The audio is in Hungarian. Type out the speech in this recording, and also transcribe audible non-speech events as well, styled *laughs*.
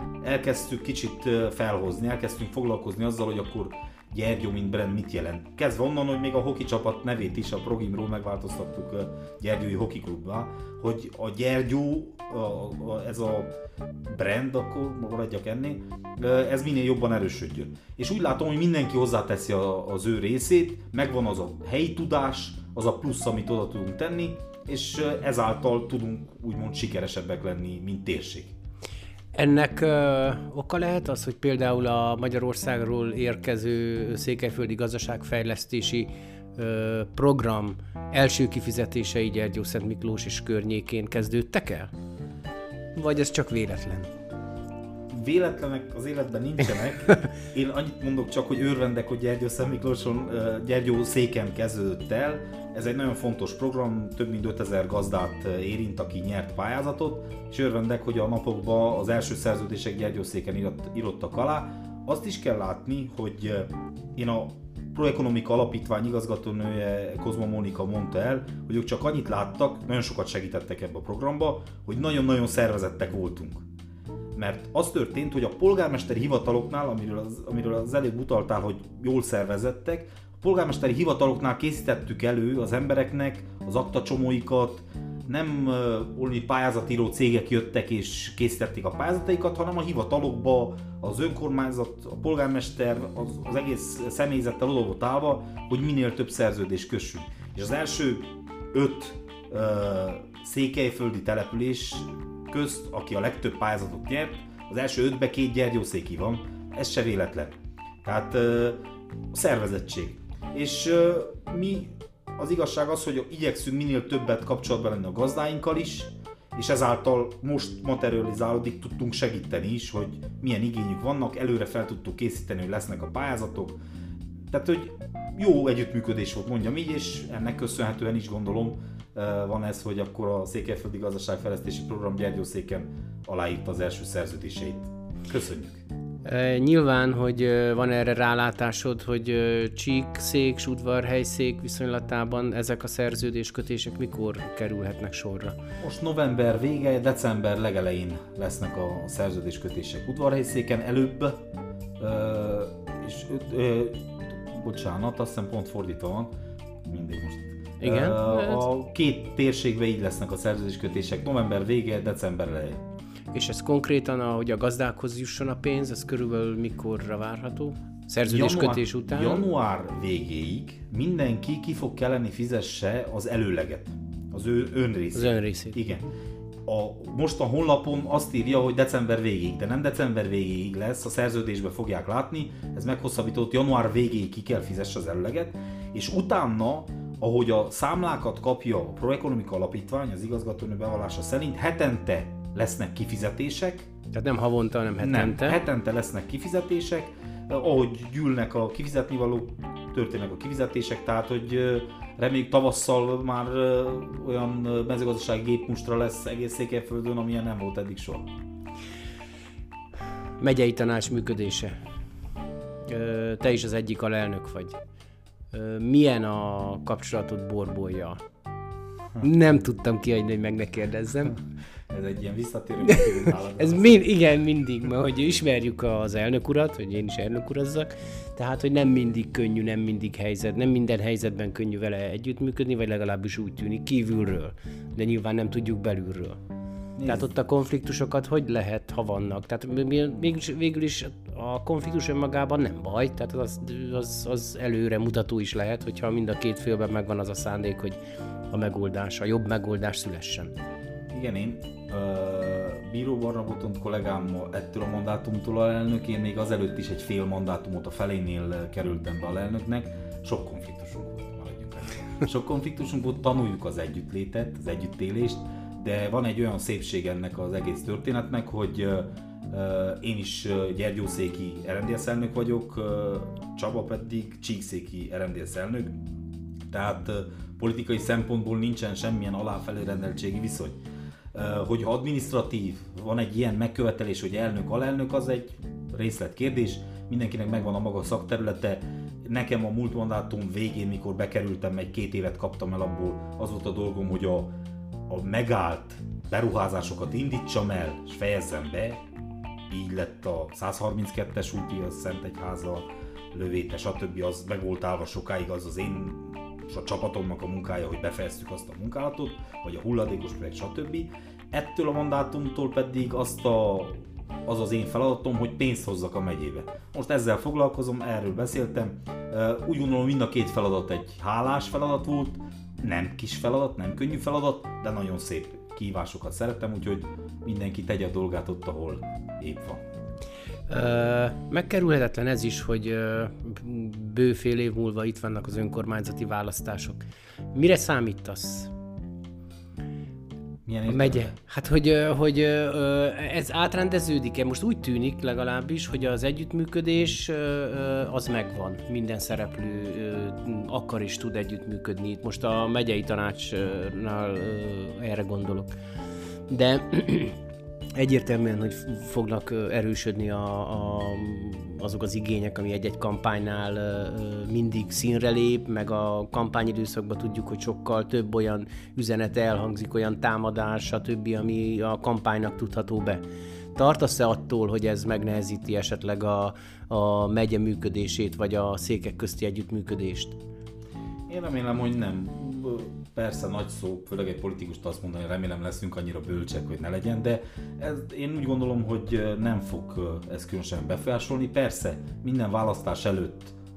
elkezdtük kicsit felhozni, elkezdtünk foglalkozni azzal, hogy akkor Gyergyó, mint brand mit jelent. Kezdve onnan, hogy még a hoki csapat nevét is a Progimról megváltoztattuk Gyergyói Hoki Klubba, hogy a Gyergyó, ez a brand, akkor maradjak ennél, ez minél jobban erősödjön. És úgy látom, hogy mindenki hozzáteszi a, az ő részét, megvan az a helyi tudás, az a plusz, amit oda tudunk tenni, és ezáltal tudunk úgymond sikeresebbek lenni, mint térség. Ennek ö, oka lehet az, hogy például a Magyarországról érkező székelyföldi gazdaságfejlesztési ö, program első kifizetései Gyergyó Szent Miklós és környékén kezdődtek el? Vagy ez csak véletlen? Véletlenek az életben nincsenek. *laughs* Én annyit mondok csak, hogy örvendek, hogy Gyergyó Szent Miklóson, Gyergyó széken kezdődött el, ez egy nagyon fontos program, több mint 5000 gazdát érint, aki nyert pályázatot, és örvendek, hogy a napokban az első szerződések gyergyószéken írott, írottak alá. Azt is kell látni, hogy én a Proekonomika Alapítvány igazgatónője Kozma Mónika mondta el, hogy ők csak annyit láttak, nagyon sokat segítettek ebbe a programba, hogy nagyon-nagyon szervezettek voltunk. Mert az történt, hogy a polgármesteri hivataloknál, amiről az, amiről az előbb utaltál, hogy jól szervezettek, polgármesteri hivataloknál készítettük elő az embereknek az aktacsomóikat, nem uh, pályázatíró cégek jöttek és készítették a pályázataikat, hanem a hivatalokba az önkormányzat, a polgármester, az, az egész személyzettel oda volt állva, hogy minél több szerződést kössünk. És az első öt uh, székelyföldi település közt, aki a legtöbb pályázatot nyert, az első ötbe két gyergyószéki van, ez se véletlen. Tehát a szervezettség és mi az igazság az, hogy igyekszünk minél többet kapcsolatban lenni a gazdáinkkal is, és ezáltal most materializálódik, tudtunk segíteni is, hogy milyen igényük vannak, előre fel tudtuk készíteni, hogy lesznek a pályázatok. Tehát, hogy jó együttműködés volt, mondjam így, és ennek köszönhetően is gondolom, van ez, hogy akkor a Székelyföldi Gazdaságfejlesztési Program Gyergyószéken aláírta az első szerződéseit. Köszönjük! Nyilván, hogy van erre rálátásod, hogy csík, szék, udvarhelyszék viszonylatában ezek a szerződéskötések mikor kerülhetnek sorra? Most november vége, december legelején lesznek a szerződéskötések udvarhelyszéken előbb, és bocsánat, azt hiszem pont fordítva van, mindig most. Igen? A két térségben így lesznek a szerződéskötések, november vége, december elején. És ez konkrétan, ahogy a gazdákhoz jusson a pénz, ez körülbelül mikorra várható? Szerződéskötés után? Január végéig mindenki ki fog kelleni fizesse az előleget, az ő önrészét. Az önrészét. Igen. A, most a honlapon azt írja, hogy december végéig, de nem december végéig lesz, a szerződésbe fogják látni, ez meghosszabbított, január végéig ki kell fizesse az előleget, és utána ahogy a számlákat kapja a Proekonomika Alapítvány, az igazgatónő bevallása szerint hetente lesznek kifizetések. Tehát nem havonta, hanem hetente. Nem, hetente lesznek kifizetések, ahogy gyűlnek a kifizetni való, történnek a kifizetések, tehát hogy reméljük tavasszal már olyan mezőgazdasági gépmustra lesz egész Székelyföldön, amilyen nem volt eddig soha. Megyei tanács működése. Te is az egyik alelnök vagy. Milyen a kapcsolatod borbolja? Nem tudtam kiadni, hogy meg ne kérdezzem. *laughs* Ez egy ilyen visszatérő Ez mind, igen, mindig, mert hogy ismerjük az elnök urat, hogy én is elnök urazzak, tehát, hogy nem mindig könnyű, nem mindig helyzet, nem minden helyzetben könnyű vele együttműködni, vagy legalábbis úgy tűnik kívülről, de nyilván nem tudjuk belülről. Tehát ott a konfliktusokat hogy lehet, ha vannak? Tehát mégis, végül is a konfliktus önmagában nem baj, tehát az, az, az előre mutató is lehet, hogyha mind a két félben megvan az a szándék, hogy a megoldás, a jobb megoldás szülessen. Igen, én Bíró Barna Botont kollégám ettől a mandátumtól alelnök, én még azelőtt is egy fél mandátumot a felénél kerültem be alelnöknek. Sok konfliktusunk volt, maradjunk *laughs* Sok konfliktusunk volt, tanuljuk az együttlétet, az együttélést, de van egy olyan szépség ennek az egész történetnek, hogy én is Gyergyószéki RMDS elnök vagyok, Csaba pedig Csíkszéki RMDS elnök, tehát politikai szempontból nincsen semmilyen aláfelé rendeltségi viszony. Hogy administratív, van egy ilyen megkövetelés, hogy elnök, alelnök, az egy részletkérdés, mindenkinek megvan a maga szakterülete. Nekem a múlt mandátum végén, mikor bekerültem, egy két évet kaptam el abból, az volt a dolgom, hogy a, a megállt beruházásokat indítsam el, és fejezzem be. Így lett a 132-es úti, a Szentegyháza, lövéte, stb. az meg volt állva sokáig, az az én és a csapatomnak a munkája, hogy befejeztük azt a munkálatot, vagy a hulladékos projekt, stb. Ettől a mandátumtól pedig azt a, az az én feladatom, hogy pénzt hozzak a megyébe. Most ezzel foglalkozom, erről beszéltem. Úgy gondolom, mind a két feladat egy hálás feladat volt, nem kis feladat, nem könnyű feladat, de nagyon szép kívásokat szeretem, úgyhogy mindenki tegye a dolgát ott, ahol épp van. Megkerülhetetlen ez is, hogy bőfél év múlva itt vannak az önkormányzati választások. Mire számítasz? Milyen a megye. Hát, hogy, hogy ez átrendeződik-e? Most úgy tűnik legalábbis, hogy az együttműködés az megvan. Minden szereplő akar és tud együttműködni. Itt most a megyei tanácsnál erre gondolok. De *clears throat* egyértelműen, hogy fognak erősödni a, a, azok az igények, ami egy-egy kampánynál mindig színre lép, meg a kampányidőszakban tudjuk, hogy sokkal több olyan üzenet elhangzik, olyan támadás, stb., ami a kampánynak tudható be. Tartasz-e attól, hogy ez megnehezíti esetleg a, a megye működését, vagy a székek közti együttműködést? Én remélem, hogy nem. Persze nagy szó, főleg egy politikust azt mondani, remélem leszünk annyira bölcsek, hogy ne legyen, de ez, én úgy gondolom, hogy nem fog ez különösen befolyásolni. Persze, minden választás előtt